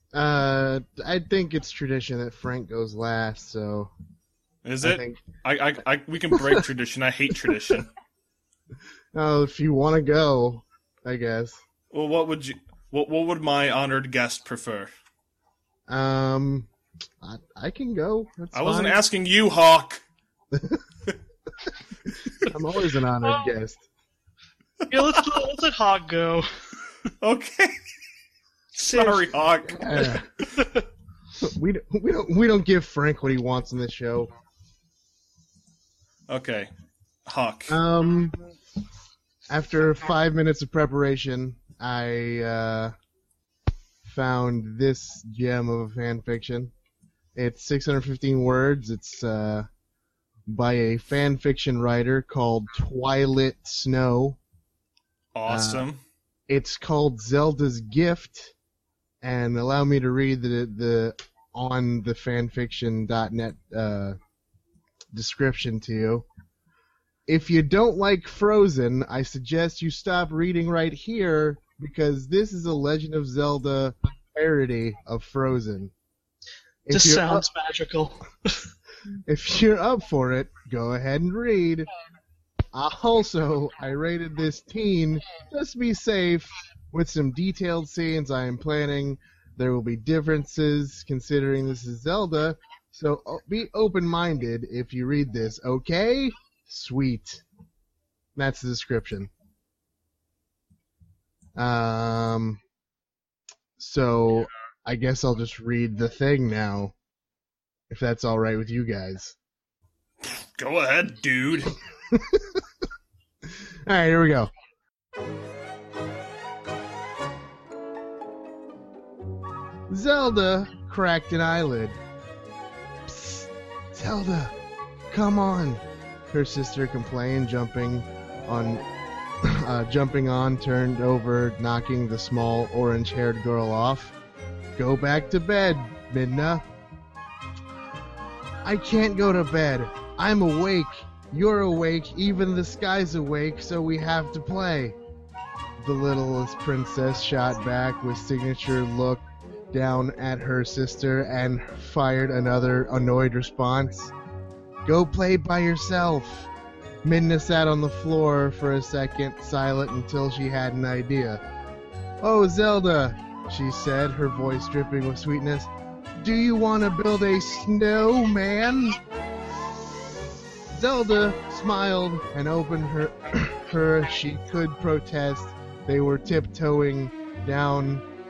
Uh, I think it's tradition that Frank goes last, so Is I it? think. I, I, I, we can break tradition. I hate tradition. Oh, if you want to go, I guess. Well, what would you? What, what would my honored guest prefer? Um, I, I can go. That's I wasn't asking you, Hawk. I'm always an honored Oh. guest. yeah, let's let's let Hawk go. Okay. Sorry, Hawk. Yeah. we don't, we don't we don't give Frank what he wants in this show. Okay, Hawk. Um, after five minutes of preparation, I uh, found this gem of a fan fiction. It's 615 words. It's uh, by a fan fiction writer called Twilit Snow. awesome. It's called Zelda's Gift, and allow me to read the the on the fanfiction.net uh, description to you. If you don't like Frozen, I suggest you stop reading right here because this is a Legend of Zelda parody of Frozen. If This you're sounds magical. if you're up for it, go ahead and read. Also, I rated this teen just to be safe with some detailed scenes I am planning. There will be differences considering this is Zelda, so be open minded if you read this, okay? Sweet. That's the description. Um, so I guess I'll just read the thing now, if that's alright with you guys. Go ahead, dude. Alright, here we go. Zelda cracked an eyelid. Psst, Zelda, come on, her sister complained, jumping on, uh, jumping on, turned over, knocking the small orange-haired girl off. Go back to bed, Midna. I can't go to bed. I'm awake. You're awake. Even the sky's awake, so we have to play. The littlest princess shot back with signature look down at her sister and fired another annoyed response. Go play by yourself. Midna sat on the floor for a second, silent until she had an idea. Oh, Zelda, she said, her voice dripping with sweetness. Do you want to build a snowman? Zelda smiled and opened her her she could protest. They were tiptoeing down